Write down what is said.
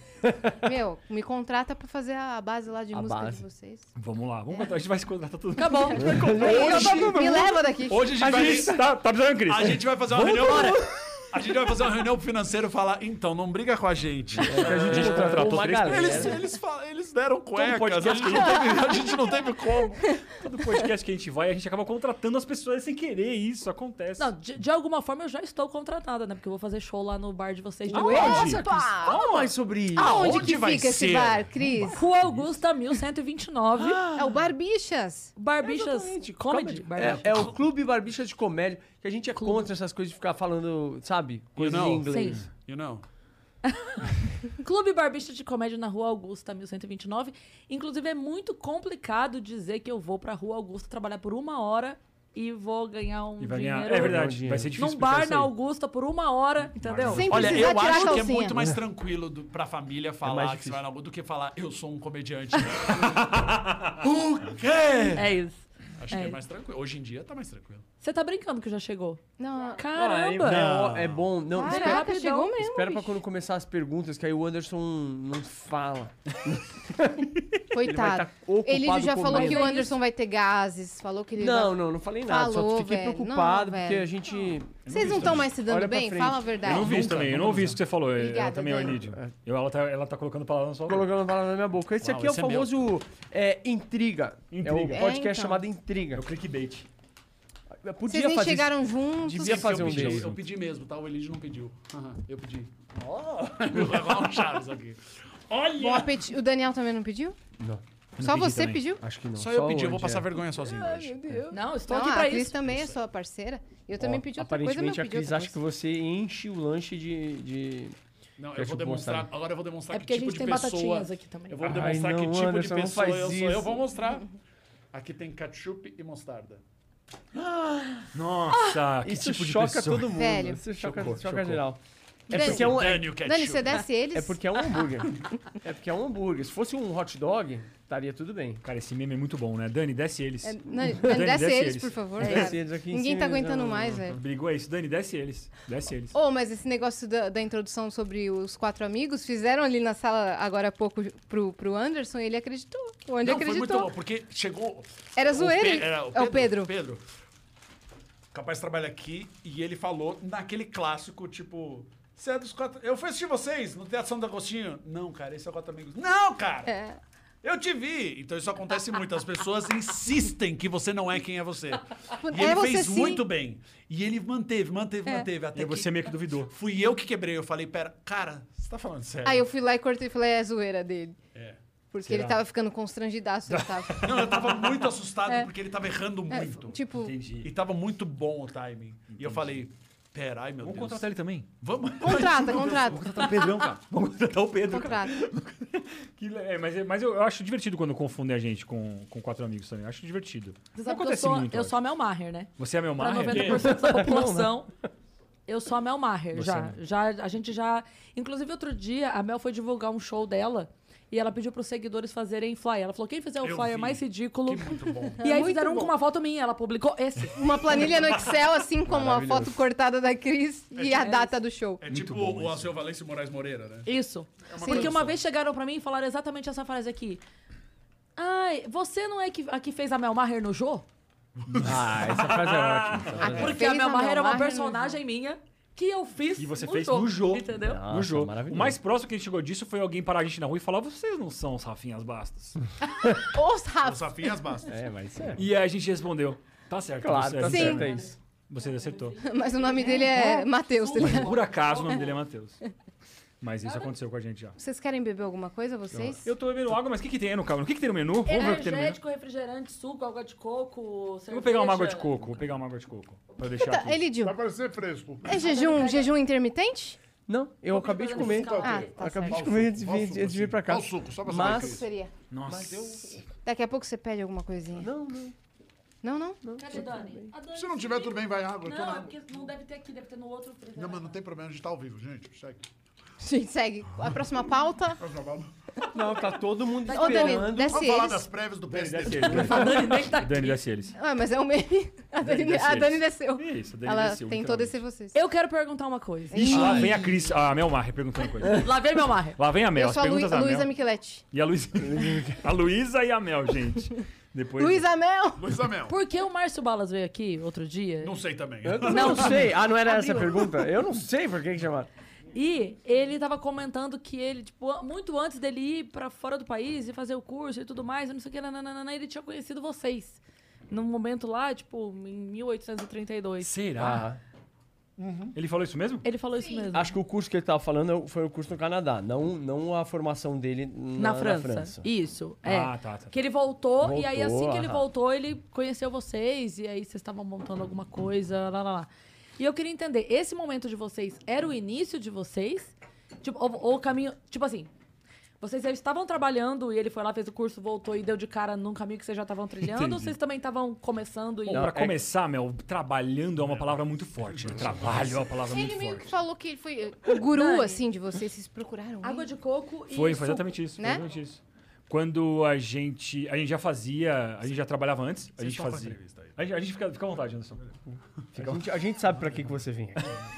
Meu, me contrata pra fazer a base lá de A música base. de vocês. Vamos lá, vamos contratar. A gente vai se contratar todo mundo. Acabou. Me leva daqui. Hoje a gente, A vai, gente tá, tá precisando, Cris. Né? a gente vai fazer uma reunião. A gente vai fazer uma reunião pro financeiro e falar, então, não briga com a gente. a gente, gente contratou uma três galera. Eles, eles, falam- eles deram um cuecas, a podcast gente, não teve, a gente não teve como. Todo podcast que a gente vai, a gente acaba contratando as pessoas sem querer. Isso acontece. Não, de, de alguma forma eu já estou contratada, né? Porque eu vou fazer show lá no bar de vocês. Ah, de Aonde? Nossa, Cris, fala é mais sobre isso. Onde Aonde que vai fica esse ser? bar, Cris? Rua Augusta 1129. É o Barbichas. Barbichas Ah, é Exatamente, Comedy. Barbichas. É, é o Clube Barbicha de Comédia, que a gente é contra essas coisas de ficar falando, sabe? Coisas não. em inglês. Sim. You know? é. Clube Barbista de Comédia na Rua Augusta, 1129. Inclusive, é muito complicado dizer que eu vou pra Rua Augusta trabalhar por uma hora e vou ganhar um E vai ganhar. dinheiro É Ganhar um verdade. dinheiro. Vai ser difícil. num bar na explicar isso Augusta por uma hora, entendeu? Sem Olha, precisar eu tirar a acho que é calcinha. muito mais tranquilo do, pra família mais falar que você difícil. vai na rua do que falar, eu sou um comediante. o quê? É isso. Acho que É. é mais tranquilo. Hoje em dia tá mais tranquilo. Você tá brincando que já chegou. Não, Caramba! Ah, é- é, Não. ó- é bom. Não, espera, caraca, rapidão. chegou mesmo. espera pra bicho. quando começar as perguntas, que aí o Anderson não fala. Ele vai Coitado. estar ocupado Ele já falou comendo. que o Anderson vai ter gases, falou que ele Não, vai... não, não falei nada. Falou, só fiquei velho. preocupado Não, porque velho. a gente. Vocês não estão mais se dando Olha pra bem? frente. Fala a Eu verdade. não vi isso Nunca, também, eu nunca não vi vi. isso que você falou. Obrigada, ela Obrigada, também é Dani. orlídeo. Eu, ela, tá, ela tá colocando palavras na sua boca. Colocando a palavra na minha boca. Esse Uau, aqui é o esse é meu. famoso é, Intriga. É o Intriga. podcast É, então. chamado É Intriga. o clickbait. Eu Vocês podia nem fazer chegaram juntos. Devia fazer eu um pedi, deles. Eu pedi mesmo, tá? O Elidio não pediu. Aham, eu pedi. Oh. Agora um Chaves aqui. Bom Olha! apetite. O Daniel também não pediu? Não. Só pedi você também. pediu? Acho que não. Só eu pedi, eu vou hoje, passar é. vergonha sozinho hoje. Não, estou Não, Então aqui a pra Cris isso. também é sua parceira. E eu também Ó, pedi outra coisa, mas Aparentemente eu a pedi Cris outra acha que coisa. você enche o lanche de. de... Não, eu Fecha vou o bom, demonstrar. sabe? Agora eu vou demonstrar É porque a que tipo gente tem de pessoa. batatinhas aqui também. Eu vou tipo, Ai, demonstrar que não, tipo de Anderson, não pessoa faz eu sou. Eu isso. vou mostrar. Aqui tem ketchup e mostarda. Nossa, que Isso tipo de choca pessoa. todo mundo. Velho. Isso choca, Chocou, choca chocou. geral. Dani- É porque é, um, é, Dani, o ketchup. Dani, você desce eles? é porque é um hambúrguer. é porque é um hambúrguer. Se fosse um hot dog, estaria tudo bem. Cara, esse meme é muito bom, né? Dani, desce eles. É, Dani, Dani, desce eles, por favor. Desce cara. eles aqui em Ninguém cima, tá eles aguentando não- mais, velho. Brigou, é isso. Dani, desce eles. Desce eles. Ô, mas esse negócio da, da introdução sobre os quatro amigos, fizeram ali na sala agora há pouco pro, pro Anderson e ele acreditou. O Andy Não, foi muito acreditou. bom, porque chegou. Era o zoeira. Pe- ele- era é o Pedro. Pedro. Capaz trabalha aqui e ele falou naquele clássico, tipo. Você é dos quatro. Eu fui assistir vocês no Teatro Santo Agostinho. Não, cara, esse é o Quatro Amigos. Não, cara! É. Eu te vi! Então isso acontece muito. As pessoas insistem que você não é quem é você. E É ele você fez sim. É. muito bem. E ele manteve, manteve, manteve. E Até aí que você meio que duvidou. fui eu que quebrei. Eu falei, pera, cara, você tá falando sério? Aí eu fui lá e cortei e falei, é a zoeira dele. É. Porque Será? ele tava ficando constrangidaço. ele tava. Não, eu tava muito assustado porque ele tava errando muito. É. tipo, E Entendi. tava muito bom o timing. E eu falei, pera, ai meu Vamos Deus. contratar ele também. Vamos. contrata, contrata, Contratar o Pedrão, cara. Vamos contratar o Pedro. cara. contrata. Que le- é, mas é- mas eu, eu acho divertido quando confundem a gente com, com quatro amigos também. Eu acho divertido. Você Não sabe que eu sou, muito, eu acho. sou a Mel Maher, né? Você é meu Pra mar? 90% da população. Eu sou a Mel Maher, É né? Você é. já. não. já. A gente já... Inclusive, outro dia, a Mel foi divulgar um show dela e ela pediu pros seguidores fazerem flyer. Ela falou, quem fizer o Eu flyer vi. mais ridículo... É, Que muito bom. E aí É Muito fizeram um bom. com uma foto minha, ela publicou esse. Uma planilha no Excel, assim como a Maravilhoso. foto cortada da Cris e a data do show. É tipo bom o Alceu Valencio Moraes Moreira, né? Isso. É uma Porque produção. uma vez chegaram pra mim e falaram exatamente essa frase aqui. Ai, você não é que- a que fez a Mel Maher no Jô? Ah, essa frase é ótima. essa frase é Porque Fez a Mel a Maher era uma Mel Maher no personagem minha que eu fiz E você no fez Jô, no Jô. Entendeu? ótima. no jogo. Nossa, O mais próximo que a gente chegou disso foi alguém parar a gente na rua e falar: vocês não são os Rafinhas Bastos. Os O Rafa. Safinhas Bastos. É, mas é. e aí a gente respondeu: tá certo, Claro, você, tá Sim. certo, é isso. você acertou. Mas o nome dele é Matheus, tá ligado? Por acaso o nome dele é Matheus. Mas isso aconteceu com a gente já. Vocês querem beber alguma coisa, vocês? Eu tô bebendo água, mas o que, que tem aí no cabra? O que, que tem no menu? É. Vamos ver o que tem no menu. Energético, refrigerante, suco, água de coco, cerveja. Eu vou pegar uma água de coco, vou pegar uma água de coco. Pra deixar Tá, aqui. Elidio, parecer fresco. é jejum, jejum intermitente? Não, eu acabei de comer. Tá ok. Ah, tá acabei certo. de comer antes de vir, antes de vir pra cá. Qual suco? Só pra Mas- saber. Seria. Nossa. Daqui a pouco você pede alguma coisinha. Não, não. Não, não? Cadê Dani? A Dani? tiver, tudo bem, vai água. Não, é porque não deve ter aqui, deve ter no outro. Não, mas não tem problema, a gente tá ao vivo, gente. Segue. Gente, segue. A próxima pauta. Não, tá todo mundo Ô, Dani, esperando. desce Vamos falar eles. das prévias do Dani, desce PSD. eles. Dani nem tá Dani, desce eles. Ah, mas é um meme. A Dani Dani, desce a Dani eles. desceu. Isso, Dani Ela desceu. tentou descer vocês. Eu quero perguntar uma coisa. Ixi, lá vem a Cris, a Mel Maher perguntando coisa. Lá vem meu Maher. Lá vem a Mel, Eu as sou a Lu- perguntas da Mel. Luísa Micheletti. E a Luísa. a Luísa e a Mel, gente. Depois. Luísa Mel! Luísa Mel. Por que o Márcio Balas veio aqui outro dia? Não sei também. Eu não sei. Ah, não era essa a pergunta? Eu não sei por que que chamaram. E ele tava comentando que ele, tipo, a- muito antes dele ir pra fora do país e fazer o curso e tudo mais, e não sei o que, nananana, ele tinha conhecido vocês. Num momento lá, tipo, em 1832. Será? Ah. Ele falou isso mesmo? Ele falou isso mesmo. Acho que o curso que ele tava falando foi o curso no Canadá, não, não a formação dele na, Na França. Isso, é. Ah, tá, tá. Que ele voltou, e aí Voltou, assim que ele aham. voltou, ele conheceu vocês, e aí vocês estavam montando alguma coisa, lá, lá, lá. E eu queria entender, esse momento de vocês era o início de vocês? Tipo, ou, ou o caminho. Tipo assim, vocês já estavam trabalhando e ele foi lá, fez o curso, voltou e deu de cara num caminho que vocês já estavam trilhando, ou Entendi. vocês também estavam começando e. Bom, Não, pra é- começar, Mel, trabalhando é uma palavra muito forte. né? Trabalho é uma palavra muito Ele meio que forte. falou que ele foi o guru, Dani. assim, de vocês. Vocês procuraram Água ele? de coco e. Foi, foi suco. exatamente isso. Foi Né? exatamente isso. Quando a gente. A gente já fazia. A gente já trabalhava antes. A gente topam a fazia. entrevista aí. A gente, a gente fica, fica à vontade, Anderson. A gente, a gente sabe pra que, que você vem aqui.